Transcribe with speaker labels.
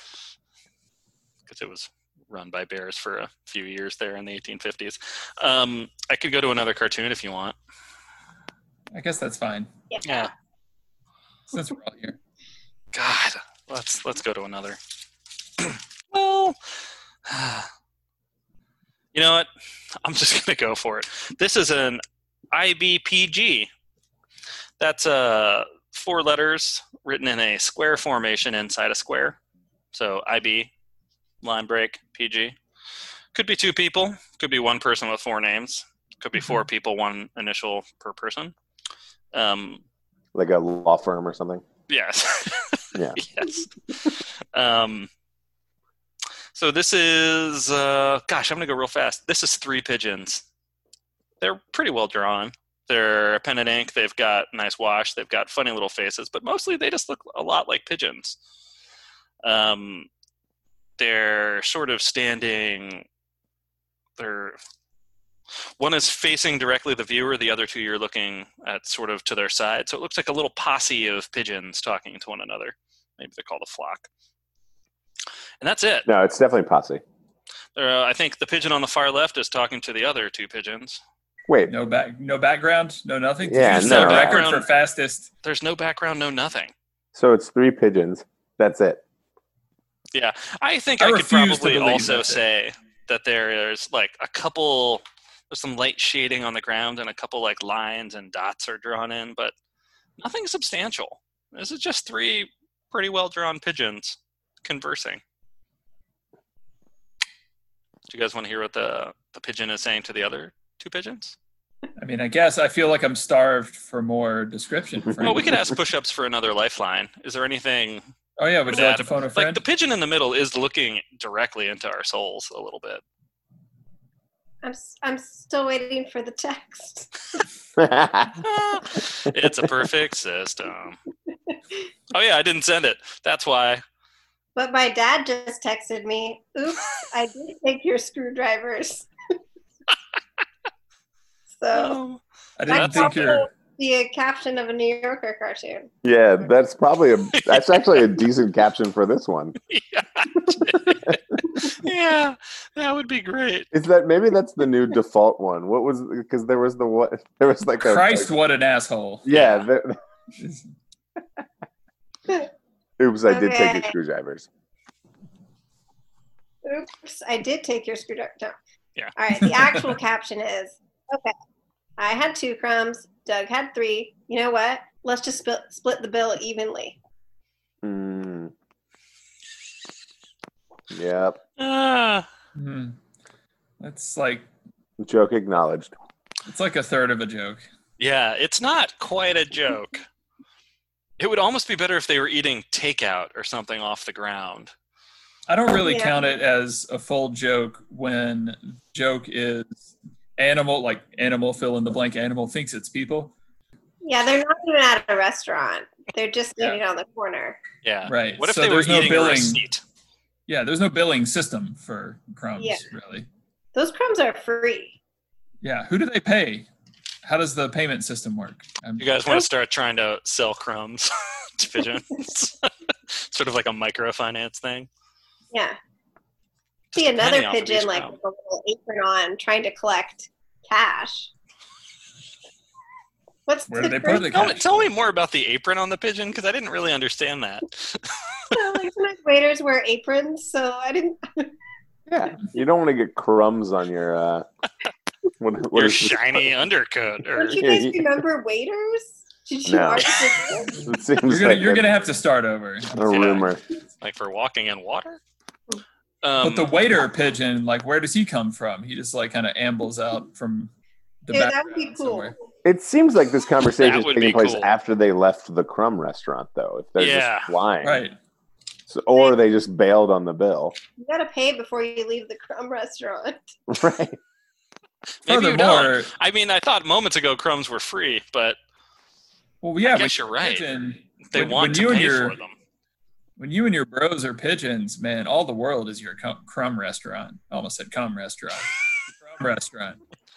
Speaker 1: Because it was run by bears for a few years there in the 1850s. Um, I could go to another cartoon if you want.
Speaker 2: I guess that's fine
Speaker 3: Yeah.
Speaker 1: Yeah.
Speaker 2: since we're all here.
Speaker 1: God, let's let's go to another. well, you know what? I'm just gonna go for it. This is an IBPG. That's uh four letters written in a square formation inside a square. So IB, line break, PG. Could be two people. Could be one person with four names. Could be four people, one initial per person. Um,
Speaker 4: Like a law firm or something.
Speaker 1: Yes.
Speaker 4: Yeah.
Speaker 1: yes. Um, so this is, uh, gosh, I'm going to go real fast. This is three pigeons. They're pretty well drawn. They're pen and ink. They've got nice wash. They've got funny little faces, but mostly they just look a lot like pigeons. Um, they're sort of standing. They're one is facing directly the viewer, the other two you're looking at sort of to their side. So it looks like a little posse of pigeons talking to one another. Maybe they're called a flock. And that's it.
Speaker 4: No, it's definitely posse.
Speaker 1: Uh, I think the pigeon on the far left is talking to the other two pigeons.
Speaker 4: Wait,
Speaker 2: No back, no background, no nothing.
Speaker 4: Yeah,
Speaker 2: Did you set
Speaker 1: no
Speaker 2: a record
Speaker 1: background.
Speaker 2: for fastest.
Speaker 1: There's no background, no nothing.
Speaker 4: so it's three pigeons That's it.
Speaker 1: Yeah, I think
Speaker 2: I
Speaker 1: I, could
Speaker 2: refuse to
Speaker 1: probably
Speaker 2: believe
Speaker 1: also
Speaker 2: that's it.
Speaker 1: say that there is like a couple, there's some light shading on the ground and a couple like lines and dots are drawn in, but nothing substantial. This is just three pretty well drawn pigeons conversing. Do you guys want to hear what the, the pigeon is saying to the other two pigeons?
Speaker 2: I mean, I guess I feel like I'm starved for more description.
Speaker 1: Well, we
Speaker 2: frankly.
Speaker 1: could ask push ups for another lifeline. Is there anything
Speaker 2: Oh yeah, would you like to phone a
Speaker 1: like
Speaker 2: friend?
Speaker 1: the pigeon in the middle is looking directly into our souls a little bit?
Speaker 3: I'm, s- I'm still waiting for the text.
Speaker 1: Ah, it's a perfect system. Oh yeah, I didn't send it. That's why.
Speaker 3: But my dad just texted me, oops, I did take your screwdrivers. so,
Speaker 1: Oh,
Speaker 2: I didn't
Speaker 1: that's
Speaker 2: think you're.
Speaker 3: the caption of a New Yorker cartoon.
Speaker 4: yeah, that's probably a that's actually a decent caption for this one.
Speaker 1: yeah. yeah, that would be great.
Speaker 4: Is that maybe that's the new default one? What was because there was the one there was like a
Speaker 2: Christ, what an asshole!
Speaker 4: yeah. the- oops, I did take your
Speaker 3: Okay.
Speaker 4: screwdrivers.
Speaker 3: Oops, I did take your screwdriver. No.
Speaker 1: Yeah.
Speaker 3: All right. The actual caption is okay. I had two crumbs. Doug had three. You know what? Let's just split, split the bill evenly.
Speaker 4: Mm. Yep,
Speaker 1: Ah,
Speaker 2: Hmm. That's like
Speaker 4: joke acknowledged.
Speaker 2: it's like a third of a joke.
Speaker 1: yeah, it's not quite a joke. It would almost be better if they were eating takeout or something off the ground.
Speaker 2: I don't really
Speaker 3: Yeah.
Speaker 2: count it as a full joke when joke is animal like animal fill in the blank animal thinks it's people.
Speaker 3: Yeah, they're not even at a restaurant. They're just
Speaker 2: Yeah.
Speaker 3: eating on the corner.
Speaker 1: Yeah.
Speaker 2: Right.
Speaker 1: What if
Speaker 2: so
Speaker 1: they were
Speaker 2: there's no
Speaker 1: eating a
Speaker 2: billing.
Speaker 1: receipt?
Speaker 2: Yeah, there's no billing system for crumbs
Speaker 3: Yeah.
Speaker 2: really.
Speaker 3: Those crumbs are free.
Speaker 2: Yeah, who do they pay? How does the payment system work? Um, I'm,
Speaker 1: You guys want to start trying to sell crumbs to pigeons? sort of like a microfinance thing.
Speaker 3: Yeah.
Speaker 1: Just
Speaker 3: See
Speaker 1: a penny
Speaker 3: another
Speaker 1: off of
Speaker 3: pigeon
Speaker 1: each
Speaker 3: like
Speaker 1: crumb.
Speaker 3: with a little apron on trying to collect cash. What's
Speaker 2: Where
Speaker 3: the
Speaker 2: do they put the
Speaker 1: Tell
Speaker 3: crumbs?
Speaker 1: me,
Speaker 2: cash?
Speaker 1: tell me more about the apron on the pigeon because I didn't really understand that.
Speaker 3: like, sometimes waiters wear aprons, so I didn't
Speaker 4: Yeah, you don't want to get crumbs on your uh, what, what
Speaker 1: Your
Speaker 4: is this?
Speaker 1: shiny undercoat. Or,
Speaker 3: Don't you
Speaker 4: Yeah,
Speaker 3: guys
Speaker 4: you-
Speaker 3: remember waiters? Did you
Speaker 4: No.
Speaker 3: already do this?
Speaker 4: It seems
Speaker 2: you're gonna
Speaker 4: like
Speaker 2: you're
Speaker 4: a-
Speaker 2: gonna have to start over.
Speaker 4: a
Speaker 1: Yeah.
Speaker 4: rumor.
Speaker 1: like for walking in water?
Speaker 2: But
Speaker 1: Um,
Speaker 2: the waiter pigeon, like, where does he come from? He just like kind of ambles out from the
Speaker 3: Dude,
Speaker 2: back.
Speaker 3: that would be cool.
Speaker 2: somewhere.
Speaker 4: It seems like this conversation is
Speaker 1: would
Speaker 4: taking
Speaker 1: be
Speaker 4: place
Speaker 1: cool.
Speaker 4: after they left the crumb restaurant, though. If they're
Speaker 1: Yeah.
Speaker 4: just flying,
Speaker 2: Right.
Speaker 4: So- or they just bailed on the bill,
Speaker 3: You gotta pay before you leave the crumb restaurant.
Speaker 4: right?
Speaker 1: maybe you don't.
Speaker 2: Furthermore,
Speaker 1: I mean, I thought moments ago crumbs were free, but
Speaker 2: well, yeah,
Speaker 1: I guess
Speaker 2: when
Speaker 1: you're right.
Speaker 2: pigeon-
Speaker 1: they
Speaker 2: when-
Speaker 1: want
Speaker 2: when
Speaker 1: to
Speaker 2: you and
Speaker 1: pay
Speaker 2: your-
Speaker 1: for them.
Speaker 2: when you and your bros are pigeons, man, all the world is your cum, crumb restaurant. I almost said cum restaurant. crumb restaurant.